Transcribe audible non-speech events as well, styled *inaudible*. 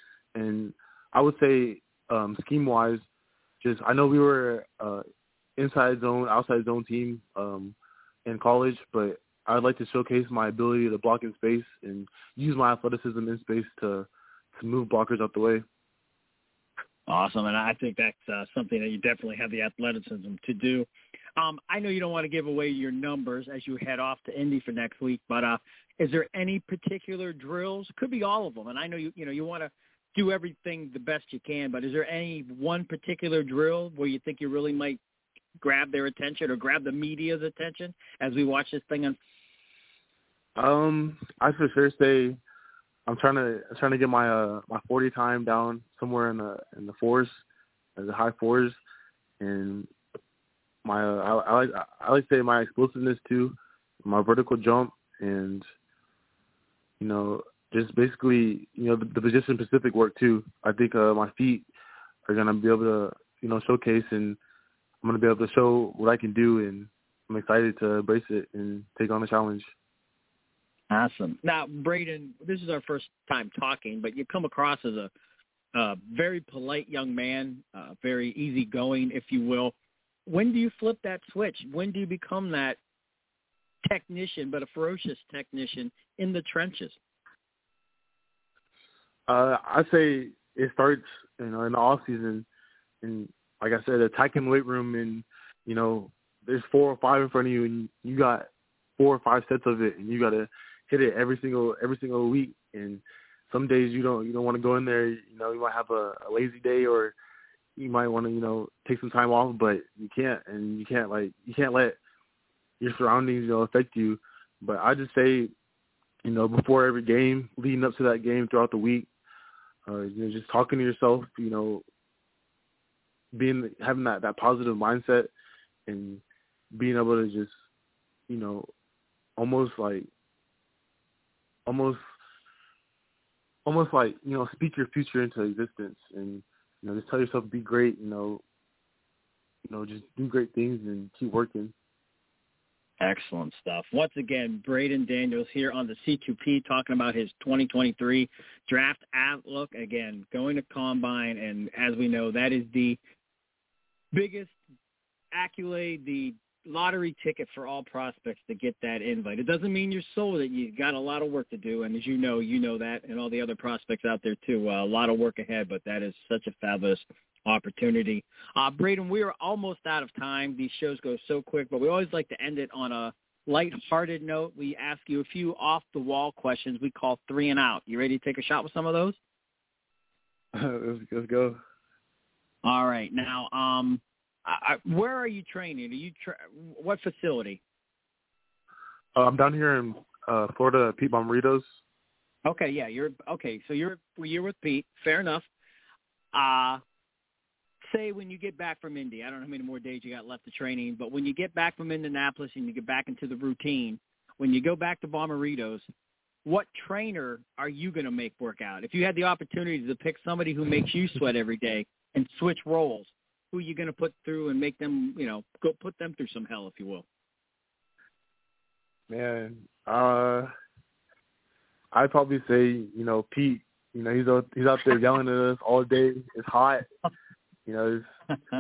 And I would say um, scheme wise, just I know we were uh, inside zone, outside zone team um, in college, but I'd like to showcase my ability to block in space and use my athleticism in space to to move blockers out the way. Awesome, and I think that's uh, something that you definitely have the athleticism to do. Um, I know you don't want to give away your numbers as you head off to Indy for next week, but uh, is there any particular drills? Could be all of them, and I know you you know you want to do everything the best you can, but is there any one particular drill where you think you really might grab their attention or grab the media's attention as we watch this thing? On- um, I for sure say I'm trying to I'm trying to get my uh my 40 time down somewhere in the in the fours, the high fours, and my I, I like I like to say my explosiveness too, my vertical jump, and you know just basically, you know, the, the position specific work too. I think uh, my feet are gonna be able to, you know, showcase, and I'm gonna be able to show what I can do, and I'm excited to embrace it and take on the challenge. Awesome. Now, Braeden, this is our first time talking, but you come across as a, a very polite young man, uh, very easygoing, if you will. When do you flip that switch? When do you become that technician, but a ferocious technician in the trenches? Uh, I say it starts, you know, in the off season, and like I said, attacking the weight room, and you know, there's four or five in front of you, and you got four or five sets of it, and you got to hit it every single every single week. And some days you don't you don't want to go in there. You know, you might have a, a lazy day, or you might want to you know take some time off, but you can't, and you can't like you can't let your surroundings you know affect you. But I just say, you know, before every game, leading up to that game, throughout the week, uh, you know, just talking to yourself, you know, being having that that positive mindset and being able to just, you know, almost like almost almost like, you know, speak your future into existence and, know, just tell yourself be great, you know, you know, just do great things and keep working. Excellent stuff. Once again, Braeden Daniels here on the C2P talking about his 2023 draft outlook. Again, going to combine, and as we know, that is the biggest accolade, the lottery ticket for all prospects to get that invite. It doesn't mean you're sold it. You've got a lot of work to do, and as you know, you know that, and all the other prospects out there too. Uh, a lot of work ahead, but that is such a fabulous opportunity. Uh, Braeden, we are almost out of time. These shows go so quick, but we always like to end it on a light-hearted note. We ask you a few off-the-wall questions we call three and out. You ready to take a shot with some of those? *laughs* let's, let's go. All right. Now, um, I, where are you training? Are you tra- what facility? Uh, I'm down here in uh, Florida, Pete Bommarito's. Okay, yeah, you're okay. So you're you're with Pete. Fair enough. Uh say when you get back from Indy, I don't know how many more days you got left of training, but when you get back from Indianapolis and you get back into the routine, when you go back to Bommaritos, what trainer are you going to make work out? If you had the opportunity to pick somebody who makes you sweat every day and switch roles, who are you going to put through and make them, you know, go put them through some hell, if you will? Man, uh, I'd probably say, you know, Pete. You know, he's out, he's out there yelling at us all day. It's hot. You know, it's